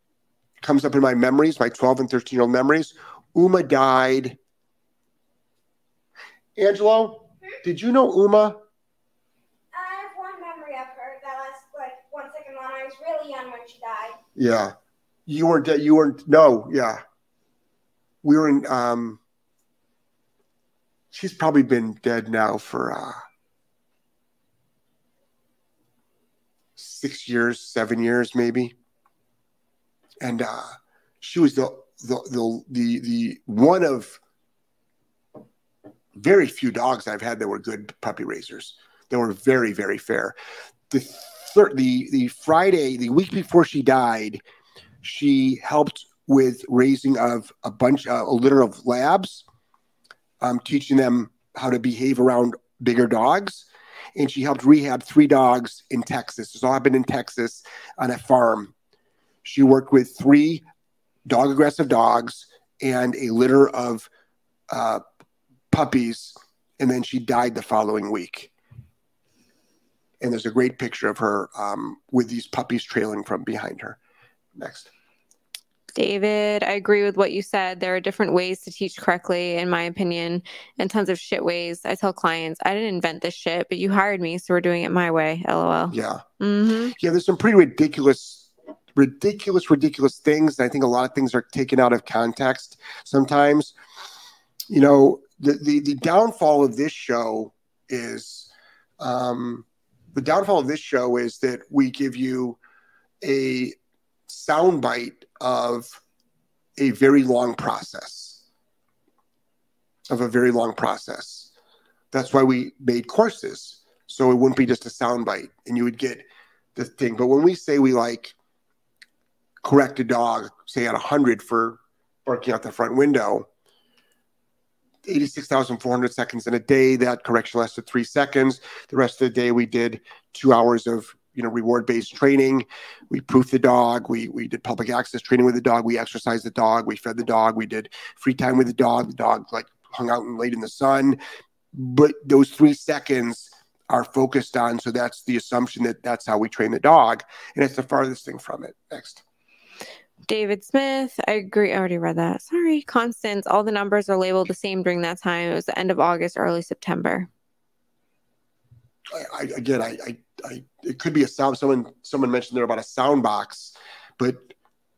comes up in my memories, my 12 and 13 year old memories. Uma died. Angelo, did you know Uma? I have one memory of her that lasts like one second long. I was really young when she died. Yeah. You weren't. You weren't. No. Yeah. We were in. Um, she's probably been dead now for uh, six years, seven years, maybe. And uh, she was the the the the the one of very few dogs I've had that were good puppy raisers. They were very very fair. The thir- the the Friday, the week before she died, she helped with raising of a bunch uh, a litter of labs um, teaching them how to behave around bigger dogs. And she helped rehab three dogs in texas. This all happened in texas on a farm. She worked with three dog aggressive dogs and a litter of uh, puppies. And then she died the following week. And there's a great picture of her um, with these puppies trailing from behind her next David, I agree with what you said. There are different ways to teach correctly, in my opinion, and tons of shit ways. I tell clients, I didn't invent this shit, but you hired me, so we're doing it my way. LOL. yeah hmm yeah, there's some pretty ridiculous, ridiculous, ridiculous things. I think a lot of things are taken out of context sometimes. You know, the the, the downfall of this show is um, the downfall of this show is that we give you a soundbite of a very long process of a very long process. That's why we made courses. So it wouldn't be just a soundbite and you would get the thing. But when we say we like correct a dog, say at 100 for barking out the front window, 86,400 seconds in a day, that correction lasted three seconds. The rest of the day, we did two hours of you know reward based training. We proofed the dog. We we did public access training with the dog. We exercised the dog. We fed the dog. We did free time with the dog. The dog like hung out and laid in the sun. But those three seconds are focused on. So that's the assumption that that's how we train the dog, and it's the farthest thing from it. Next. David Smith, I agree. I already read that. Sorry. Constance, all the numbers are labeled the same during that time. It was the end of August, early September. I, I again, I, I, I, it could be a sound. Someone, someone mentioned there about a sound box, but